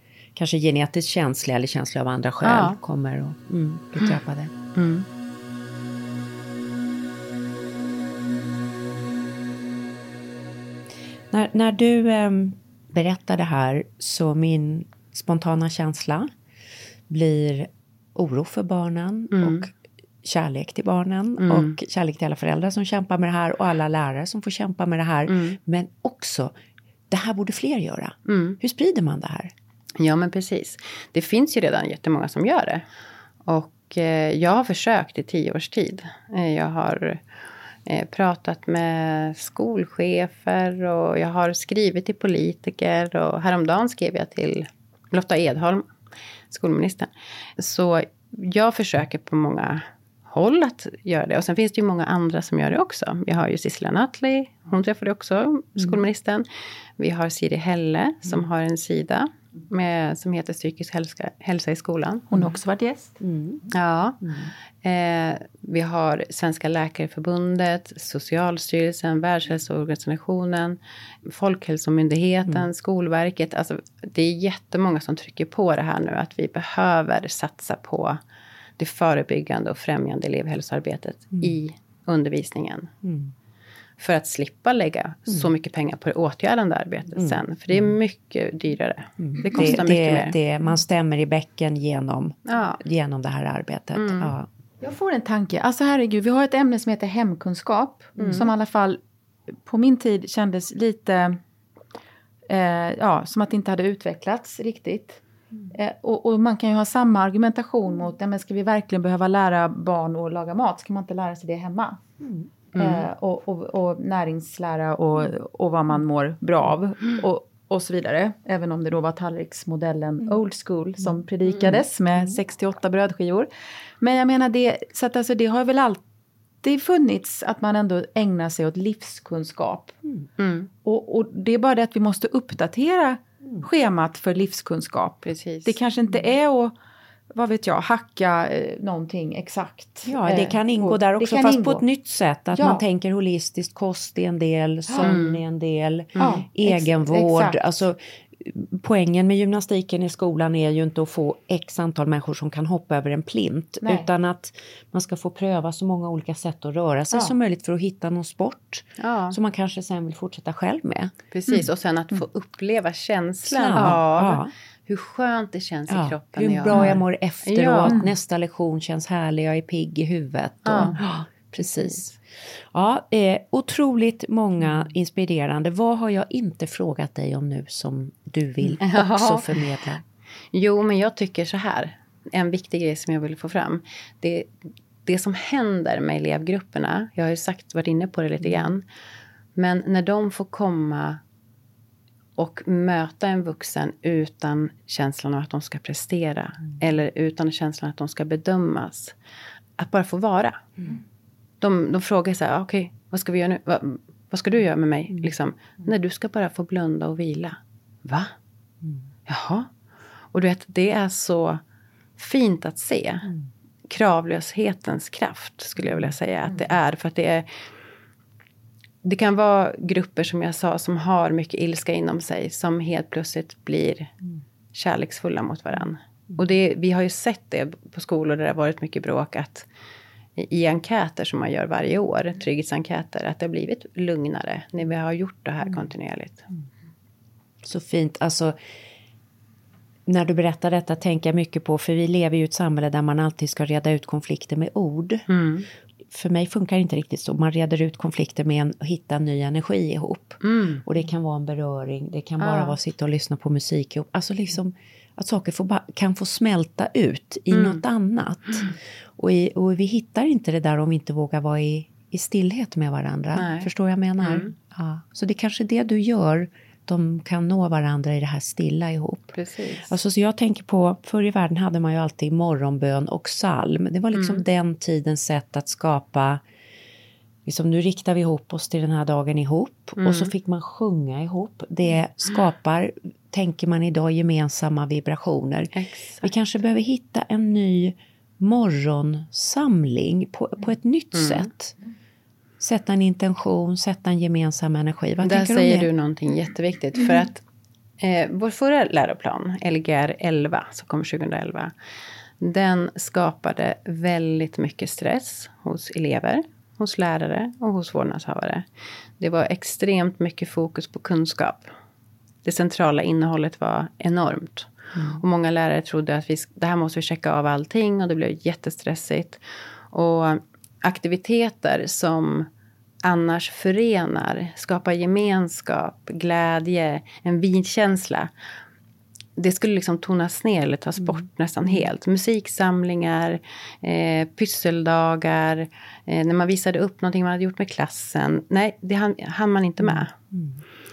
kanske genetiskt känsliga eller känsliga av andra skäl ja. kommer att mm, bli drabbade. Mm. När, när du eh, berättar det här så min spontana känsla blir oro för barnen mm. och kärlek till barnen mm. och kärlek till alla föräldrar som kämpar med det här och alla lärare som får kämpa med det här. Mm. Men också, det här borde fler göra. Mm. Hur sprider man det här? Ja, men precis. Det finns ju redan jättemånga som gör det. Och eh, jag har försökt i tio års tid. Eh, jag har eh, pratat med skolchefer och jag har skrivit till politiker. Och häromdagen skrev jag till Lotta Edholm, skolministern. Så jag försöker på många håll att göra det. Och sen finns det ju många andra som gör det också. Vi har ju Sissela Nattli, hon träffade också mm. skolministern. Mm. Vi har Siri Helle som mm. har en sida med, som heter Psykisk hälsa, hälsa i skolan. Hon har också varit gäst. Mm. Ja. Mm. Eh, vi har Svenska Läkarförbundet, Socialstyrelsen, Världshälsoorganisationen, Folkhälsomyndigheten, mm. Skolverket. Alltså, det är jättemånga som trycker på det här nu att vi behöver satsa på det förebyggande och främjande elevhälsoarbetet mm. i undervisningen. Mm. För att slippa lägga mm. så mycket pengar på det åtgärdande arbetet mm. sen. För det är mm. mycket dyrare. Mm. Det kostar det, mycket det, mer. Det, man stämmer i bäcken genom, ja. genom det här arbetet. Ja. Jag får en tanke. Alltså herregud, vi har ett ämne som heter hemkunskap. Som i alla fall på min tid kändes lite... Eh, ja, som att det inte hade utvecklats riktigt. Eh, och, och, man kan ju ha samma argumentation mot, ja, men ska vi verkligen behöva lära barn att laga mat? Ska man inte lära sig det hemma? Eh, och, och, och näringslära och, och vad man mår bra av. Och, och så vidare. Även om det då var tallriksmodellen old school som predikades med 68 brödskivor. Men jag menar det, så att alltså det har väl alltid funnits att man ändå ägnar sig åt livskunskap. Och, och det är bara det att vi måste uppdatera schemat för livskunskap. Precis. Det kanske inte är att, vad vet jag, hacka eh, någonting exakt. Ja, det kan Eh, ingå och- där också, kan fast ingå. på ett nytt sätt. Att Ja. man tänker holistiskt, kost är en del, sömn är en del, ex- egenvård. exakt. Alltså, poängen med gymnastiken i skolan är ju inte att få x antal människor som kan hoppa över en plint. Nej. Utan att man ska få pröva så många olika sätt att röra sig Ja. som möjligt för att hitta någon sport. Ja. Som man kanske sen vill fortsätta själv med. Precis, och sen att få uppleva känslan Ja, av hur skönt det känns i kroppen. hur bra har- jag mår efteråt, nästa lektion känns härlig, jag är pigg i huvudet. Och. Precis. Ja, eh, otroligt många inspirerande. Vad har jag inte frågat dig om nu som du vill också förmedla? Jo, men jag tycker så här. En viktig grej som jag vill få fram. Det, det som händer med elevgrupperna. Jag har ju sagt, varit inne på det lite grann. Men när de får komma och möta en vuxen utan känslan av att de ska prestera. Eller utan känslan att de ska bedömas. Att bara få vara. De, de frågar så här, okej, vad ska vi göra nu? Va, vad ska du göra med mig? Liksom, Nej, du ska bara få blunda och vila. Va? Jaha. Och du vet, det är så fint att se. Kravlöshetens kraft skulle jag vilja säga att det är. För att det är... Det kan vara grupper som jag sa som har mycket ilska inom sig. Som helt plötsligt blir kärleksfulla mot varandra. Och det, vi har ju sett det på skolor där det har varit mycket bråk. Att i enkäter som man gör varje år, trygghetsenkäter, att det har blivit lugnare när vi har gjort det här kontinuerligt. Så fint. Alltså, när du berättar detta tänker jag mycket på, för vi lever ju i ett samhälle där man alltid ska reda ut konflikter med ord. För mig funkar det inte riktigt så. Man reder ut konflikter med en, att hitta ny energi ihop. Och det kan vara en beröring, det kan bara vara att sitta och lyssna på musik ihop. Alltså liksom att saker får, kan få smälta ut i något annat. Och, i, och vi hittar inte det där om vi inte vågar vara i, i stillhet med varandra. Nej. Förstår jag menar? Ja. Så det är kanske det du gör. De kan nå varandra i det här stilla ihop. Precis. Alltså, så jag tänker på, förr i världen hade man ju alltid morgonbön och psalm. Det var liksom den tidens sätt att skapa, liksom nu riktar vi ihop oss till den här dagen ihop. Och så fick man sjunga ihop. Det skapar, tänker man idag, gemensamma vibrationer. Exakt. Vi kanske behöver hitta en ny morgonsamling på, på ett nytt sätt. Sätta en intention, sätta en gemensam energi. Vad Där säger du någonting jätteviktigt. För att eh, vår förra läroplan, Lgr 11, som kom 2011. Den skapade väldigt mycket stress hos elever, hos lärare och hos vårdnadshavare. Det var extremt mycket fokus på kunskap. Det centrala innehållet var enormt. Och många lärare trodde att vi, det här måste vi checka av allting och det blev jättestressigt. Och aktiviteter som annars förenar, skapar gemenskap, glädje, en vi-känsla. Det skulle liksom tonas ner eller tas bort nästan helt. Musiksamlingar, eh, pysseldagar, eh, när man visade upp någonting man hade gjort med klassen. Nej, det hann, hann man inte med.